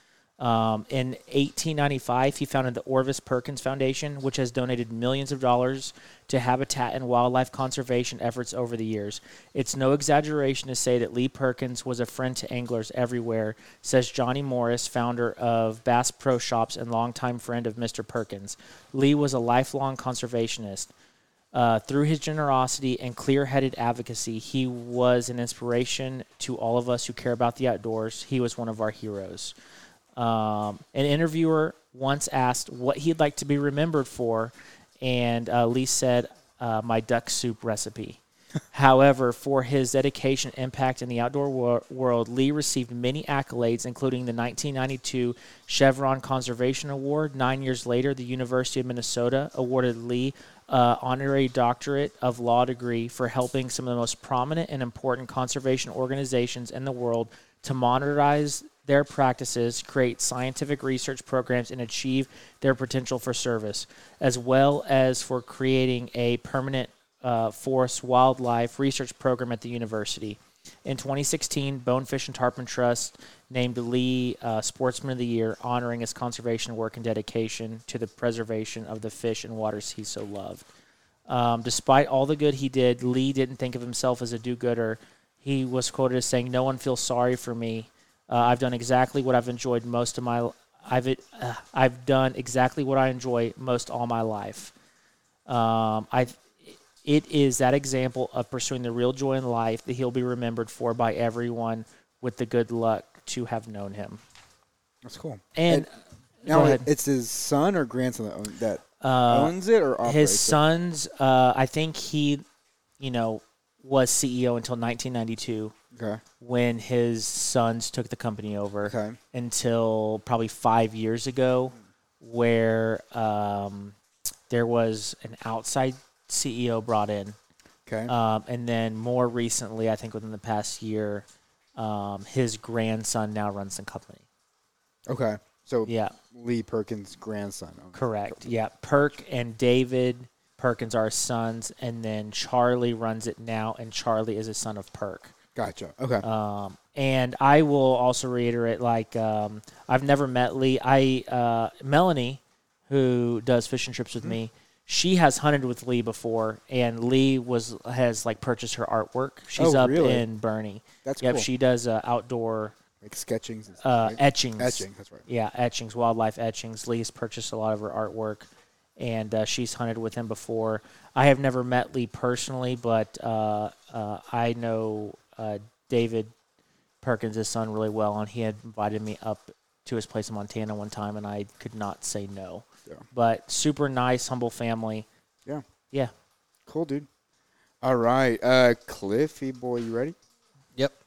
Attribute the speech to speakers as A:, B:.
A: Um, in 1895, he founded the Orvis Perkins Foundation, which has donated millions of dollars to habitat and wildlife conservation efforts over the years. It's no exaggeration to say that Lee Perkins was a friend to anglers everywhere, says Johnny Morris, founder of Bass Pro Shops and longtime friend of Mr. Perkins. Lee was a lifelong conservationist. Uh, through his generosity and clear headed advocacy, he was an inspiration to all of us who care about the outdoors. He was one of our heroes. Um, an interviewer once asked what he'd like to be remembered for, and uh, Lee said, uh, My duck soup recipe. However, for his dedication and impact in the outdoor wor- world, Lee received many accolades, including the 1992 Chevron Conservation Award. Nine years later, the University of Minnesota awarded Lee uh, honorary doctorate of law degree for helping some of the most prominent and important conservation organizations in the world to monetize their practices, create scientific research programs, and achieve their potential for service, as well as for creating a permanent uh, forest wildlife research program at the university. In 2016, Bonefish and Tarpon Trust named Lee uh, Sportsman of the Year, honoring his conservation work and dedication to the preservation of the fish and waters he so loved. Um, despite all the good he did, Lee didn't think of himself as a do gooder. He was quoted as saying, No one feels sorry for me. Uh, I've done exactly what I've enjoyed most of my I've, uh, I've done exactly what I enjoy most all my life. Um, I, it is that example of pursuing the real joy in life that he'll be remembered for by everyone with the good luck to have known him.
B: That's cool.
A: And
B: Now
A: go ahead.
B: it's his son or grandson that, own, that
A: Uh,
B: owns it or operates it?
A: his sons, uh, I think he, you know, was CEO until 1992
B: Okay.
A: when his sons took the company over
B: Okay.
A: until probably five years ago, where um, there was an outside CEO brought in.
B: Okay.
A: Um, and then more recently, I think within the past year, um, his grandson now runs the company.
B: okay. So
A: Yeah,
B: Lee Perkins' grandson. owns it.
A: correct. Yeah, Perk and David Perkins are his sons, and then Charlie runs it now, and Charlie is a son of Perk.
B: Gotcha. Okay.
A: Um, and I will also reiterate, like, um, I've never met Lee. I uh, Melanie, who does fishing trips
B: Mm-hmm.
A: with me, she has hunted with Lee before, and Lee was has like purchased her artwork. She's
B: Oh,
A: up
B: really?
A: in Bernie.
B: That's
A: yep.
B: cool.
A: She does uh, outdoor
B: like sketchings and stuff.
A: uh,
B: right?
A: etchings.
B: Etching. That's right.
A: Yeah, etchings, wildlife etchings. Lee's purchased a lot of her artwork, and uh, she's hunted with him before. I have never met Lee personally, but uh, uh, I know uh, David Perkins, his son, really well, and he had invited me up to his place in Montana one time, and I could not say no.
B: Yeah.
A: But super nice, humble family.
B: Yeah.
A: Yeah.
B: Cool, dude. All right. Uh, Cliffy boy, you ready?
C: Yep.